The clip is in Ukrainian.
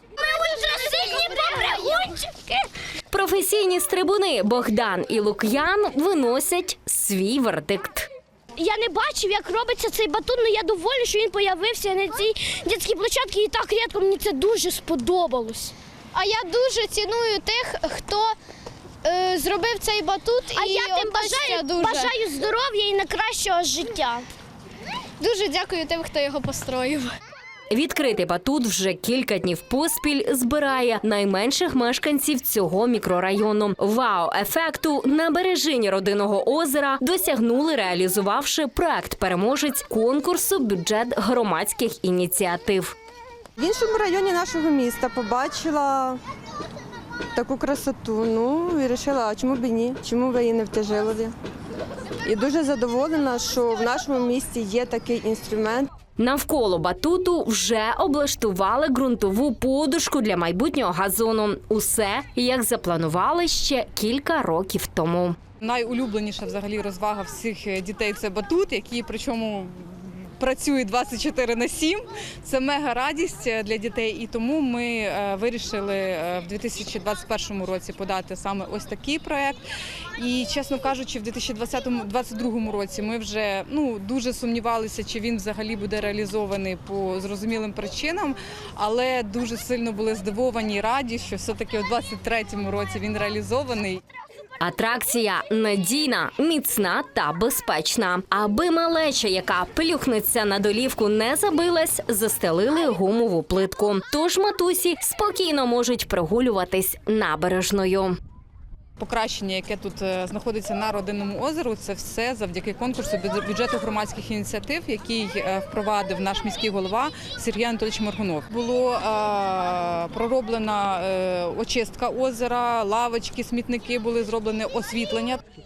вже сильні попригунчики. Професійні стрибуни Богдан і Лук'ян виносять свій вердикт. Я не бачив, як робиться цей батут, але я довольна, що він появився на цій дитячій площадці і так рідко. Мені це дуже сподобалось. А я дуже ціную тих, хто е, зробив цей батут. А і я тим бажаю, дуже. бажаю здоров'я і найкращого життя. Дуже дякую тим, хто його построїв. Відкритий батут вже кілька днів поспіль збирає найменших мешканців цього мікрорайону. Вау-ефекту на бережині родинного озера досягнули, реалізувавши проект переможець конкурсу бюджет громадських ініціатив. В іншому районі нашого міста побачила таку красоту. Ну і вирішила, а чому б і ні? Чому ви її не в Тяжилові? І дуже задоволена, що в нашому місті є такий інструмент. Навколо батуту вже облаштували ґрунтову подушку для майбутнього газону. Усе як запланували ще кілька років тому. Найулюбленіша взагалі розвага всіх е, дітей це батут, який причому працює 24 на 7. Це мега радість е, для дітей. І тому ми е, вирішили е, в 2021 році подати саме ось такий проект. І чесно кажучи, в 2022 році ми вже ну дуже сумнівалися, чи він взагалі буде реалізований по зрозумілим причинам, але дуже сильно були здивовані і раді, що все-таки у 2023 році він реалізований. Атракція надійна, міцна та безпечна. Аби малеча, яка плюхнеться на долівку, не забилась, застелили гумову плитку. Тож матусі спокійно можуть прогулюватись набережною. Покращення, яке тут е, знаходиться на родинному озеру, це все завдяки конкурсу бюдж- бюджету громадських ініціатив, який е, впровадив наш міський голова Сергій Анатолійович Моргунов. Було е, пророблена очистка озера, лавочки, смітники були зроблені освітлення.